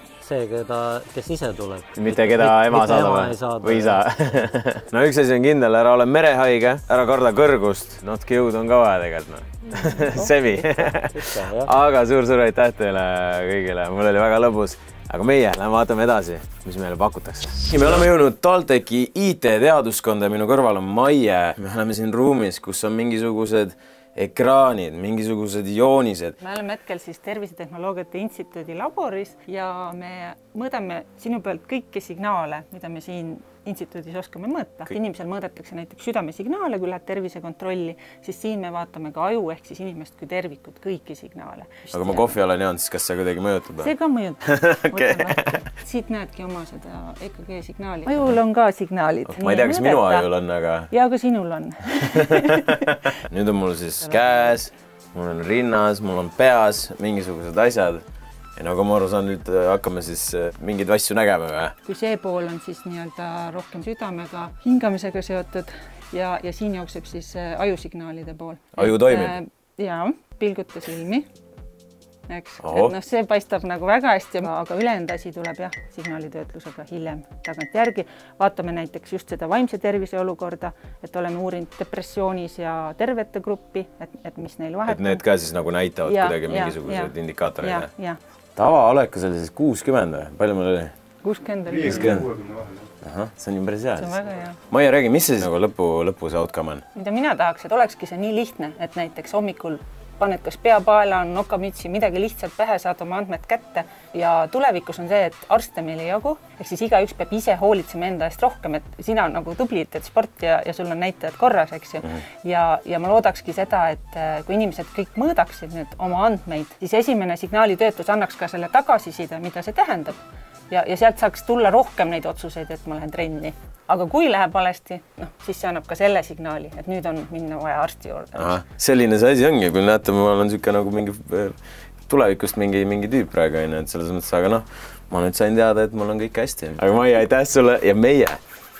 See, keda, kes ise tuleb. mitte keda mit, ema saadab või? või isa. No üks asi on kindel, ära ole merehaige, ära karda kõrgust, natuke jõudu on ka vaja tegelikult noh. No, Sevi aga suur-suur aitäh teile kõigile, mul oli väga lõbus. Aga meie lähme vaatame edasi, mis meile pakutakse. me oleme jõudnud TalTechi IT-teaduskonda ja minu kõrval on Maie. me oleme siin ruumis, kus on mingisugused ekraanid, mingisugused joonised. me oleme hetkel siis Tervisetehnoloogiate Instituudi laboris ja me mõõdame sinu pealt kõiki signaale, mida me siin instituudis oskame mõõta. inimesel mõõdetakse näiteks südamesignaale, kui läheb tervisekontrolli, siis siin me vaatame ka aju ehk siis inimest kui tervikut, kõiki signaale. aga ma kohvi olen joonud, siis kas see kuidagi mõjutab? see ka mõjutab okay. siit näedki oma seda EKG signaali. ajul on ka signaalid. ma ei tea, kas minu ajul on, aga. ja ka sinul on nüüd on mul siis käes, mul on rinnas, mul on peas mingisugused asjad ja nagu ma aru saan, nüüd äh, hakkame siis äh, mingeid asju nägema või? kui see pool on siis nii-öelda rohkem südamega, hingamisega seotud ja, ja siin jookseb siis äh, ajusignaalide pool. aju toimib? ja, pilguta silmi eks, et noh, see paistab nagu väga hästi, aga ülejäänud asi tuleb jah, signaalitöötlusega hiljem tagantjärgi. vaatame näiteks just seda vaimse tervise olukorda, et oleme uurinud depressioonis ja tervete gruppi, et, et mis neil vahet on. et need ka siis nagu näitavad ja, kuidagi mingisugused indikaatorid ja,? Jah tavaolekus oli siis kuuskümmend või, palju mul oli? kuuskümmend oli. ahah, see on ju päris hea. see on väga hea. Maie, räägi, mis see siis nagu lõpu, lõpu see outcome on? mida mina tahaks, et olekski see nii lihtne, et näiteks hommikul paned kas peapaela, nokamütsi, midagi lihtsalt pähe, saad oma andmed kätte ja tulevikus on see, et arste meil ei jagu, ehk siis igaüks peab ise hoolitsema enda eest rohkem, et sina nagu tubli, teed sporti ja, ja sul on näitajad korras, eks ju mm. -hmm. ja, ja ma loodakski seda, et äh, kui inimesed kõik mõõdaksid nüüd oma andmeid, siis esimene signaalitöötlus annaks ka selle tagasiside, mida see tähendab ja, ja sealt saaks tulla rohkem neid otsuseid, et ma lähen trenni. aga kui läheb valesti, noh, siis see annab ka selle signaali, et nüüd on minna vaja arsti juurde. selline see asi ongi, kui näete, ma olen niisugune nagu mingi tulevikust mingi, mingi tüüp praegu onju, et selles mõttes, aga noh, ma nüüd sain teada, et mul on kõik hästi. aga Mai, aitäh sulle ja meie